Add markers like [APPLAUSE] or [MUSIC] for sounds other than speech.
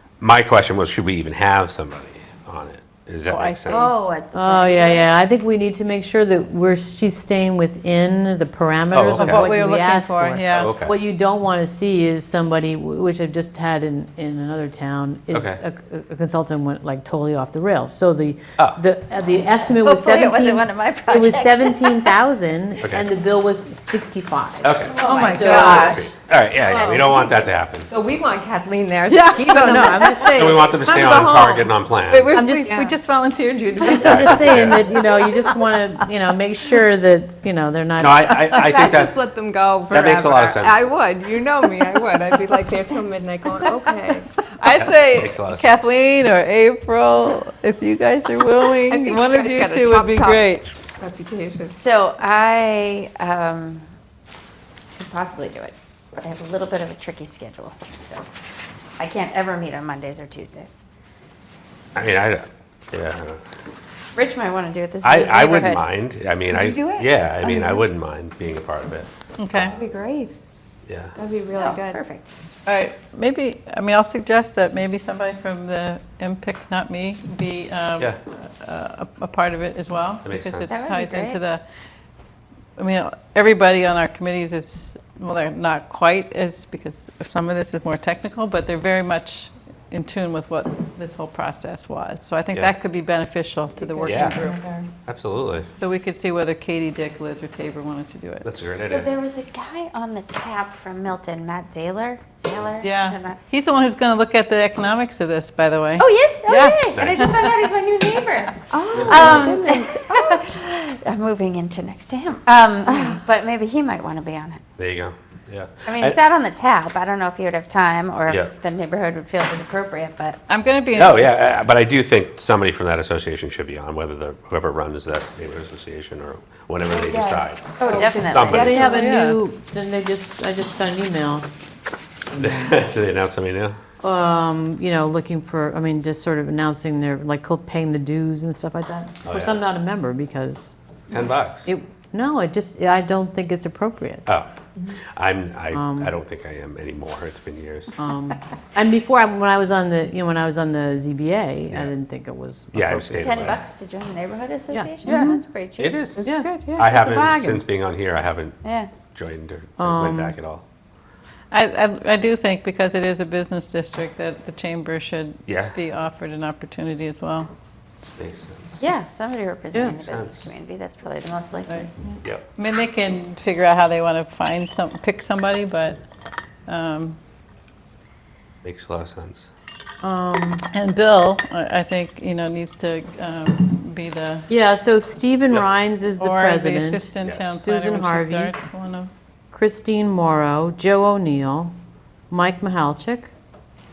my question was, should we even have somebody on it? Does that Oh, I make see. sense? Oh, as the. Oh, yeah, yeah, I think we need to make sure that we're, she's staying within the parameters of Oh, okay. what What we were we looking asked for, for. yeah. Oh, okay. What you don't want to see is somebody, w- which I've just had in, in another town, is Okay. a a consultant went like totally off the rails. So the, Oh. the, uh, the estimate was Hopefully 17. it wasn't one of my It was projects. 17,000 [LAUGHS] Okay. and the bill was 65. Okay, Oh my So- gosh. all right, yeah, yeah, we don't want that to happen. So we want Kathleen there. Yeah. Keep [LAUGHS] them No, no, I'm just saying. So we want them to stay Time on to go target and home. on plan. Wait, we, I'm we, just- we just volunteered you to be I'm just saying that, you know, you just want to, you know, make sure that, you know, [LAUGHS] they're No, not, I, I, I think I'd just that, let them go forever. That makes a lot of sense. I would, you know me, I would. I'd be like there till midnight [LAUGHS] going, okay. I makes a lot say of sense. Kathleen or April, if you guys are I willing, think one you of guys you got a two would be top-top. great. Reputation. So I um, could possibly do it, but I have a little bit of a tricky schedule. So I can't ever meet on Mondays or Tuesdays. I mean, I, don't- yeah, Rich might want to do it. This is I, his I wouldn't neighborhood. mind, I mean, I. you do it? Yeah, I mean, I wouldn't mind being a part of it, Okay. That'd be great. yeah. That'd be really Oh, good. perfect. All right, maybe, I mean, I'll suggest that maybe somebody from the MPIC, not me, be um, Yeah. a a part of it as well. That makes sense. Because That it would be ties into great. the, I mean, everybody on our committees is, well, they're not quite as, because some of this is more technical, but they're very much in tune with what this whole process was. So I think Yeah. that could be beneficial to the working Yeah. group. Absolutely, So we could see whether Katie, Dick, Liz, or Tabor wanted to do it. that's a great So idea. there was a guy on the tap from Milton, Matt Zaylor. Zaylor? I don't Yeah. know. He's the one who's going to look at the economics of this, by the way. Oh yes, oh Yeah. yay! And I just found out he's my new neighbor. um, [LAUGHS] I'm moving into next to him, um, but maybe he might want to be on it. There you go, yeah. I mean, he sat on the tap. I don't know if he would have time or Yeah. if the neighborhood would feel it was appropriate, but I'm going [LAUGHS] to be in No, yeah, uh, but I do think somebody from that association should be on, whether the, whoever runs that neighborhood association or whatever they decide. [LAUGHS] oh, definitely. Somebody. they have a Yeah. new, then they just, I just got an email, Mm-hmm. Do they announce somebody now? um, you know, looking for, I mean, just sort of announcing their, like, co- paying the dues and stuff like that. Of Oh, course, yeah. I'm not a member because Mm-hmm. Ten bucks? it, no, I just, I don't think it's appropriate. Oh, Mm-hmm. I'm, Um, I, I don't think I am anymore, it's been years. uh, And before, I- when I was on the, you know, when I was on the ZBA, Yeah. I didn't think it was Yeah, I've appropriate. stayed Ten away. bucks to join the neighborhood association. Yeah. that's pretty cheap. It is. Yeah. I haven't, bargain. since being on here, I haven't Yeah. joined or went back at Um, all. I, I, I do think because it is a business district that the chamber should Yeah. be offered an opportunity as well. Makes sense. Yeah, somebody representing Yeah. the business community. That's probably the most likely. Yep. I mean, they can figure out how they want to find some, pick somebody, but, um, Makes a lot of sense. Um, and Bill, I, I think, you know, needs to, um, be the, Yeah, so Stephen Yep. Rhines is the or the president, assistant Yes. town planner, Susan when she Harvey. starts one of, Christine Morrow, Joe O'Neill, Mike Mahalchik.